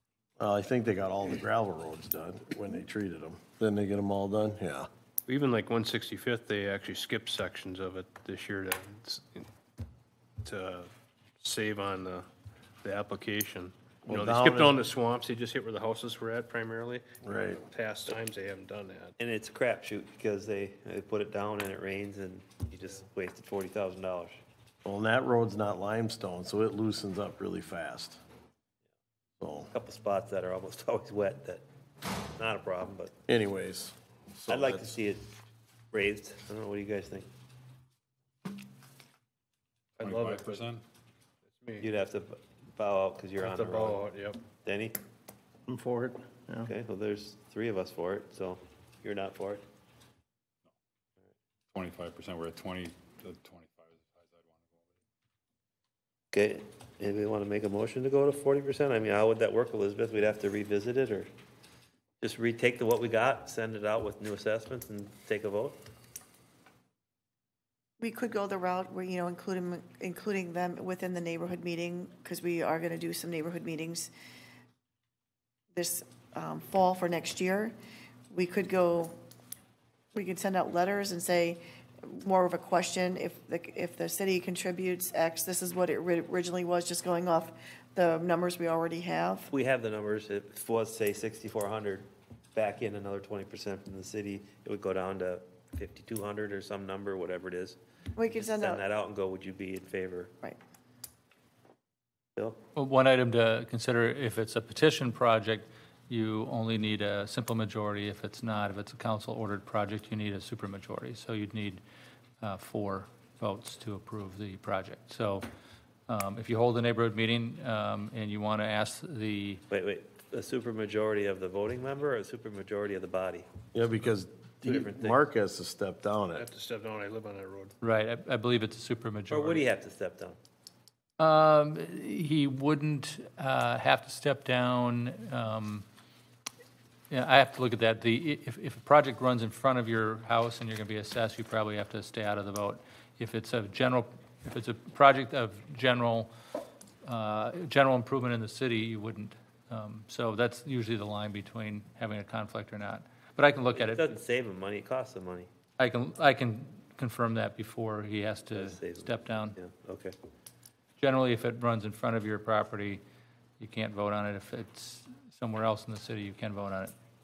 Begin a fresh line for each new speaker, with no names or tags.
Uh, I think they got all the gravel roads done when they treated them. Then they get them all done? Yeah.
even like one sixty-fifth, they actually skipped sections of it this year to, to save on the, the application. You know,
Well,
they
down
skipped
in-
on the swamps, they just hit where the houses were at primarily.
Right.
Past times, they haven't done that.
And it's a crapshoot because they, they put it down and it rains and you just wasted forty thousand dollars.
Well, and that road's not limestone, so it loosens up really fast. So
A Couple spots that are almost always wet that, not a problem, but
anyways. so
I'd like to
that's-
see it raised. I don't know, what do you guys think?
I'd love it, but it's me.
You'd have to bow out because you're on
It's a
the road.
ball, yep.
Denny?
I'm for it, yeah.
Okay, well, there's three of us for it, so you're not for it.
Twenty-five percent, we're at twenty, the twenty-five is as high as I'd want to go.
Okay, anybody want to make a motion to go to forty percent? I mean, how would that work, Elizabeth? We'd have to revisit it or just retake the what we got, send it out with new assessments and take a vote?
We could go the route where, you know, include them, including them within the neighborhood meeting, because we are gonna do some neighborhood meetings this um, fall for next year. We could go, we could send out letters and say, more of a question, if, the if the city contributes X, this is what it ri- originally was, just going off the numbers we already have.
We have the numbers. If it was, say, sixty-four hundred, back in another twenty percent from the city, it would go down to fifty-two hundred or some number, whatever it is.
We could
Just
send
Send
out,
that out and go, would you be in favor?
right.
Bill?
Well, One item to consider, if it's a petition project, you only need a simple majority. If it's not, if it's a council-ordered project, you need a supermajority. So you'd need uh, four votes to approve the project. So um, if you hold a neighborhood meeting um, and you want to ask the,
Wait, wait, a supermajority of the voting member or a supermajority of the body?
Yeah, because
Two different things.
Mark has to step down
I
it.
have to step down, I live on that road.
right, I I believe it's a
Or would he
supermajority.
have to step down?
Um, He wouldn't uh, have to step down. um, Yeah, I have to look at that. The, if, if a project runs in front of your house and you're gonna be assessed, you probably have to stay out of the vote. If it's a general, if it's a project of general, uh, general improvement in the city, you wouldn't. Um, So that's usually the line between having a conflict or not. But I can look at
It
it.
doesn't save him money, it costs him money.
I can, I can confirm that before he has to
Does save him.
step down.
Yeah, okay.
Generally, if it runs in front of your property, you can't vote on it. If it's somewhere else in the city, you can vote on it.